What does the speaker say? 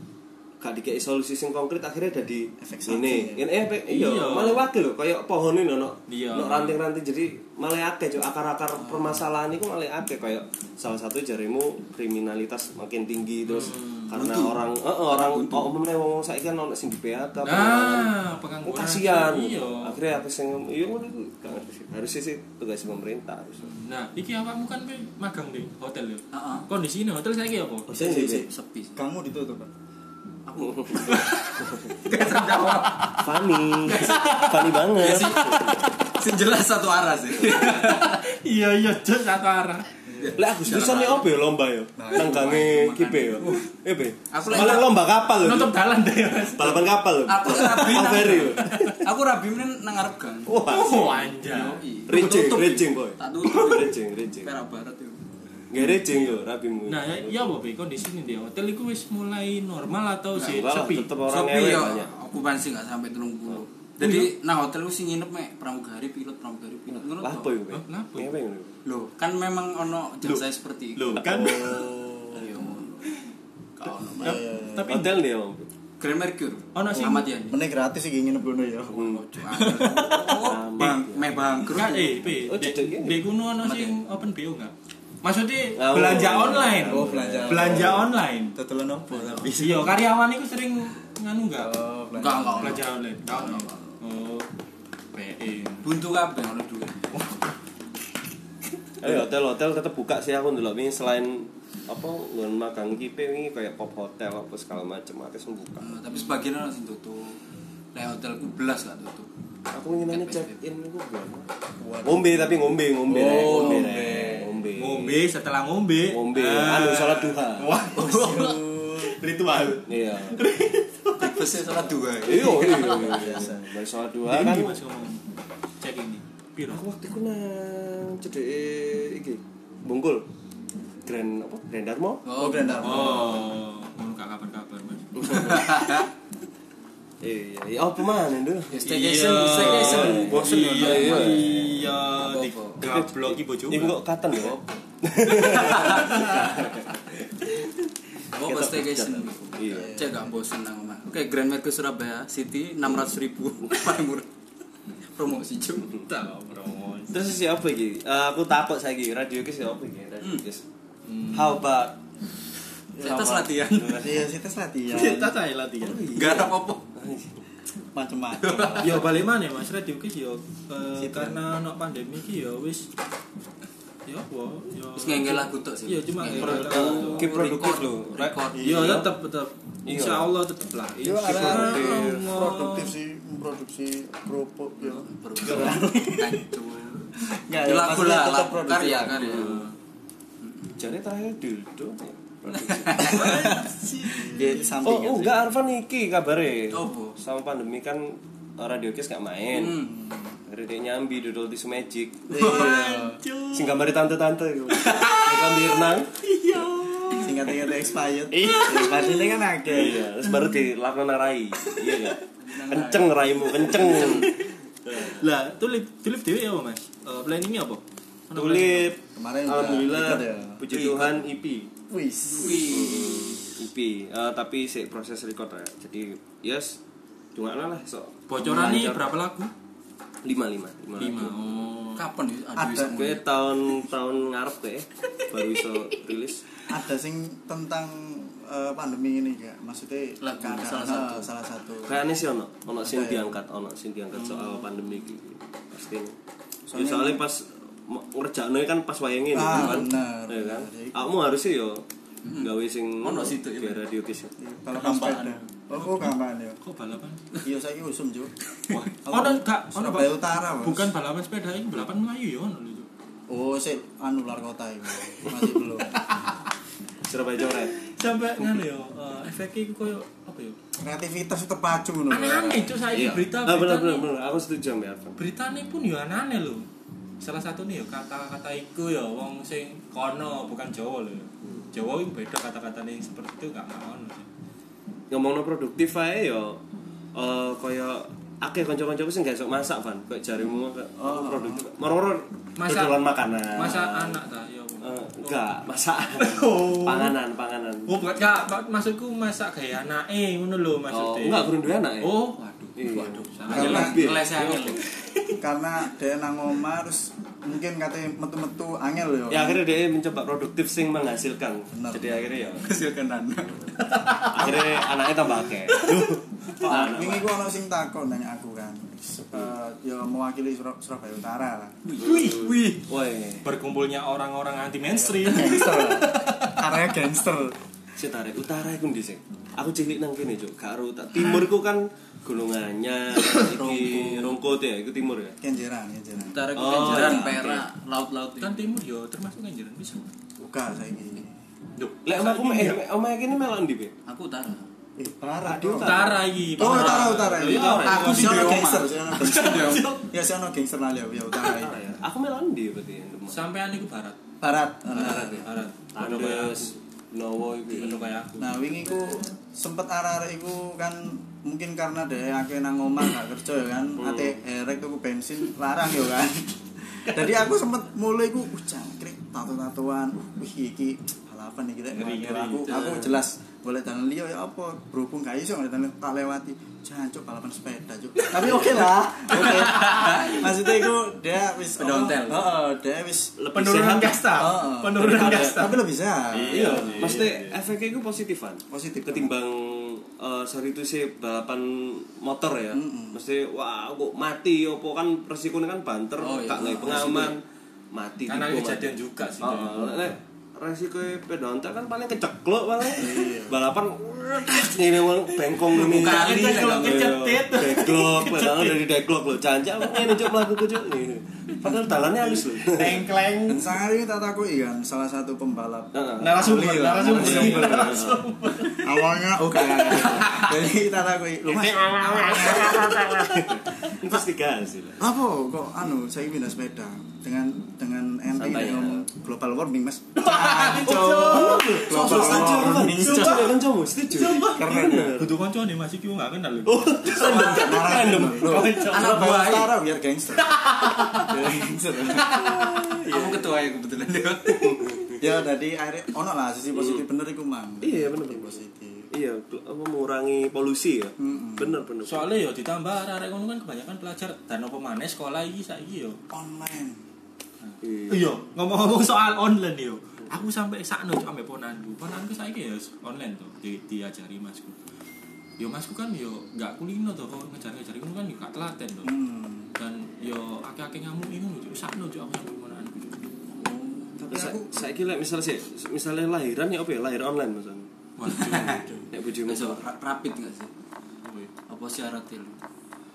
gak dikei solusi sing konkret akhirnya jadi Efek ini samping. ini efek iya Iya. malah wakil lho kayak pohon ini no Iya. no ranting-ranting jadi malah akeh cuk akar-akar permasalahan itu malah akeh kayak salah satu jarimu kriminalitas makin tinggi terus Hmm. karena orang eh, eh, orang oh, umumnya wong saiki kan ono sing di PHK Nah, Oh, pengangguran. kasihan Iya. akhirnya aku sing iya ngono iku gak ngerti sih. harusnya sih tugas pemerintah harus Nah, iki awakmu kan pe magang di hotel yo. Heeh. Kondisi ini hotel saiki apa? Saya sih sepi. kamu ditutup Pak. funny funny banget Sing jelas satu arah sih. Iya iya jos satu arah. lah aku bisa nih opo ya lomba ya nang gange kipe ya eh be Aku lagi- malah lomba kapal lho Nutup dalan deh. Mas. balapan kapal lho Aku rabi Kapal feri lho Aku rabi men nang ngarep gang. iya. wah Oh anjay. Rejing, Tutup, rejing boy. Tak tutup. Rejing, rejing. Perak barat itu. Nggak rejing lho, rabimu. Nah, ya, ya apa Be? kondisi ini di hotel itu wis mulai normal atau sih Enggak lah, sepi? tetep orang Sopi ewe iya. yo banyak. okupansi enggak sampai 30. Jadi nah hotel ku sing nginep mek pramugari pilot pramugari pilot ngono. Lah apa toh. iku? Be? Hah, kenapa? Ngewe ngono. Loh, kan memang ono jasa seperti itu. Loh, kan Oh. Iya, ngono. Gak ono. Tap- tapi Hotel dia Om. Grand Mercure. Ono sing- Ahmad Yani. Mending gratis sih ingin ngono ya Ojo, angel. Oh, bang, meh bangkrut. enggak eh Be, Oh, Be- cedek ini. Be kuno ono sing open BO enggak? Maksudnya Oh. belanja online. Oh, belanja. Belanja online. tutulan apa tapi Iya, karyawan itu sering nganu enggak? Oh, Enggak, belanja. enggak ono. Belanja online. Enggak, enggak. Oh. PE. Buntu kabeh ono duit. Eh hotel-hotel tetep buka sih aku ndelok wingi selain apa nggon magang kipe wingi kayak pop hotel apa segala macem akeh sing buka. Eh, Tapi sebagian ono sing tutup. Lah hotelku belas lah tutup. Oh, aku nginannya check in aku berapa? ngombe tapi ngombe ngombe Rek. ngombe Rek. Oh, ngombe Ah. Ngombe setelah ngombe. Ah. ngombe anu salat duha Ritual. iya Tipesnya salah dua. iya iya biasa baik salat duha Ini kan Mas ngomong. Cek ini. Piro? aku waktu itu nang cedek iki bungkul Grand apa Grand Darmo Oh, Brandar. Oh, ngono gak kabar-kabar, Mas. iya iya Oh, apa mana itu Ya, staycation, staycation. bosen ya, iya, iya. iya, di gablok iki bojoku. ini kok katen ya Oh, Kita pas staycation. Iya. Cek gak bosen nang omah. Oke, Grand Mercure Surabaya City 600 ribu paling murah. Promosi cum. terus si apa iki Eh, aku takut saiki radio kis ya apa iki radio kis how about Saya tas latihan. Iya, sih tes latihan. Kita saya latihan. Gak ada apa-apa. Macem-macem. Ya balik mana Mas Radio ki ya eh, karena ono pandemi ki ya wis ya apa ya Terus ngengel lagu tok sih. Iya, cuma Ngengel ngengel lagu. lagu. Ki produktif lho, Rek. Record. Ya tetep tetep. Iya. Insyaallah tetep lah. produktif sih produksi kerupuk ya. Ya, Nggak, ya, lagu maksudnya lah, tetap lagu produktif. karya kan. karya. jadi terakhir dildo ya, produksi. Dia di oh, samping. oh enggak Arfan iki kabare Apa? sama pandemi kan radio kis gak main Akhirnya dia nyambi dodol tisu magic Oh. sing gambar tante-tante itu kan renang Singkat-singkat expired. Iya. Expired ini kan ada. iya terus baru dilakon rai iya gak? kenceng raimu kenceng Lah, tulip tulip dhewe ya apa Mas? Eh, planningnya apa? Ono tulip Kemarin udah alhamdulillah ikut ya. puji Tuhan IP Wis. IP eh, tapi si proses record ya jadi yes cuma lah so planning? Nah, bocoran nih berapa lagu? lima lima lima, Lima. Oh. Kapan ya? Aduh, Ada. semua. gue tahun tahun ngarep deh baru bisa rilis Ada sing tentang eh, pandemi ini enggak? Maksudnya Lagu, keadaan- salah satu. eh, salah satu. kayaknya sih ono ono sing ya? diangkat ono sing diangkat Hmm. soal pandemi gitu pasti soalnya, Soalnya- soalnya pas m- ngerjakno kan pas wayangin Ah, kan bener, Hmm. ya kan bener. Jadi- kamu harusnya yo gawe sing Ono situ, iya. di radio kis Balapan sepeda. Oh, kampanye ya. Kok balapan? Iya, saya usum, Cuk. Oh, Ono gak ono Surabaya Utara, Mas. Bukan balapan sepeda ini balapan Melayu ya ono lho. Cuk. Oh, sih anu luar kota itu. Masih belum. Surabaya Coret Sampai ngene ya, eh, efeknya iku koyo apa ya? Kreativitas itu terpacu loh. Aneh-aneh cuk Iya. saiki berita ah bener bener nih- bener aku setuju sama Arfan beritane pun yo anane lho. Salah satu nih yo kata-kata iku yo wong sing kono bukan Jawa lho. ya. Jawa itu beda kata-katane seperti itu gak gak ono sih. ngomongno produktif ae yo eh kaya akeh kanca-kanca sing gak sok masak Van kok jarimu kok "Oh, produktif Oh. moro-moro Masak. dodolan makanan Masa anak ta ya yo. Eh, enggak masak panganan panganan Oh, bukan gak mak- maksudku masak gaya anake ngono lho oh, maksudnya. enggak kurang duwe anak ya Oh, waduh. Iya. Karena Lesnya angel. karena dia nang omah terus mungkin katanya metu-metu angel loh. ya akhirnya dia mencoba produktif sing menghasilkan Benar. jadi akhirnya ya Kesilakan Anda. akhirnya anaknya tambah akeh Pak, ini gua ono sing takon nanya aku kan. Eh, ya mewakili Sur- Surabaya Utara lah. Wih, wih. woi Berkumpulnya orang-orang anti mainstream. Gangster. Karena gangster. si tarik utara iku ndi sing aku cilik nang kene cuk karo uta- timur iku kan gunungannya iki rungkut ya iku timur ya Kenjeran, kenjeran. Utara Oh, kekenjeran iya, perak, laut-laut. kan timur yo termasuk kan jalan bisa. ya, Buka saya ini. Duh, lek omahku me- omah kene melok ndi Be? Aku utara. Eh, Utara. dia Utara. utara iki. Oh, Utara, Utara. Iya, Utara. iya. Aku sih Iya, ono iya. gangster, sih ono gangster. Ya sih ono gangster lah ya Utara. Ah, ini. ya. Aku melon di berarti yang Demak. Sampean iku barat. Barat. Barat. Eh, ya, Barat. Anu Padahal- wis Nowo iki. Bener kayak aku. Nah, wingi ku sempet arah-arah iku kan mungkin karena dhewe akeh nang omah gak kerja ya kan. Oh. Ate erek tuku bensin larang ya kan. Jadi aku sempet mulai ku uh, jangkrik tato-tatoan. Uh, wih iki halapan iki rek. Waduh, Aku aku jelas boleh jalan liya ya apa berhubung gak iso ngeliat jalan- tak lewati jancuk balapan sepeda cuk tapi oke lah oke maksudnya itu dia wis Pedontel. heeh dia wis Lebih Penurunan sehat. kasta. Heeh. Penurunan kasta. tapi lebih sehat Iya, maksudnya efeknya itu positifan. Positif. Ketimbang eh, sorry itu sih balapan motor ya. Mesti wah kok mati opo kan resikonya kan banter, Oh, iya. gak ngai pengaman, mati. Karena tiba, kejadian mati. juga sih. Oh, oh, lek Ah, resiko pedonta kan paling keceklok paling balapan wedes, ngene wong bengkong ngene Kali lah, kalau kecetit deklok padahal dari deklok lo cancak ngene cuk mlaku cuk Ngene. padahal dalannya halus lho Dan sehari tak takut kan salah satu pembalap. Heeh. Narasumber, Ahli lah, narasumber. narasumber. Awalnya oke. Jadi tak takut, "Lu, Mas, investigasi lah apa kok anu saya pindah sepeda dengan dengan ente ini Santai ya. ngomong global warming mas Oh, Sumpah, sumpah, sumpah, sumpah, setuju. keren ya Butuh konco nih masih kiu nggak kenal lho. random Anak buah ae. setara biar gangster Aku ketua ya kebetulan. ya tadi akhirnya ono lah sisi positif bener iku mang Iya, bener, bener. positif Iya, apa, mengurangi polusi ya. Bener bener. Soalnya yo ya ditambah arek kono kan kebanyakan pelajar dan apa maneh sekolah iki saiki ya? yo. online Iya. Iya, ngomong-ngomong soal online yo. Aku sampai sakno cuk ambek ponanku. Ponanku saiki ya online tuh di, diajari masku. Yo masku kan yo nggak kulino tuh kok ngejar-ngejar ngono kan yo gak telaten tuh. Hmm. Dan yo akeh-akeh ngamuk ngono cuk sakno cuk aku sampai ponanku. cuk. Tapi saya saya kira misal sih, misalnya lahiran ya apa ya lahir online misalnya. Waduh. Nek bojomu so. Iso ra- rapid gak sih? Apa syaratnya lu?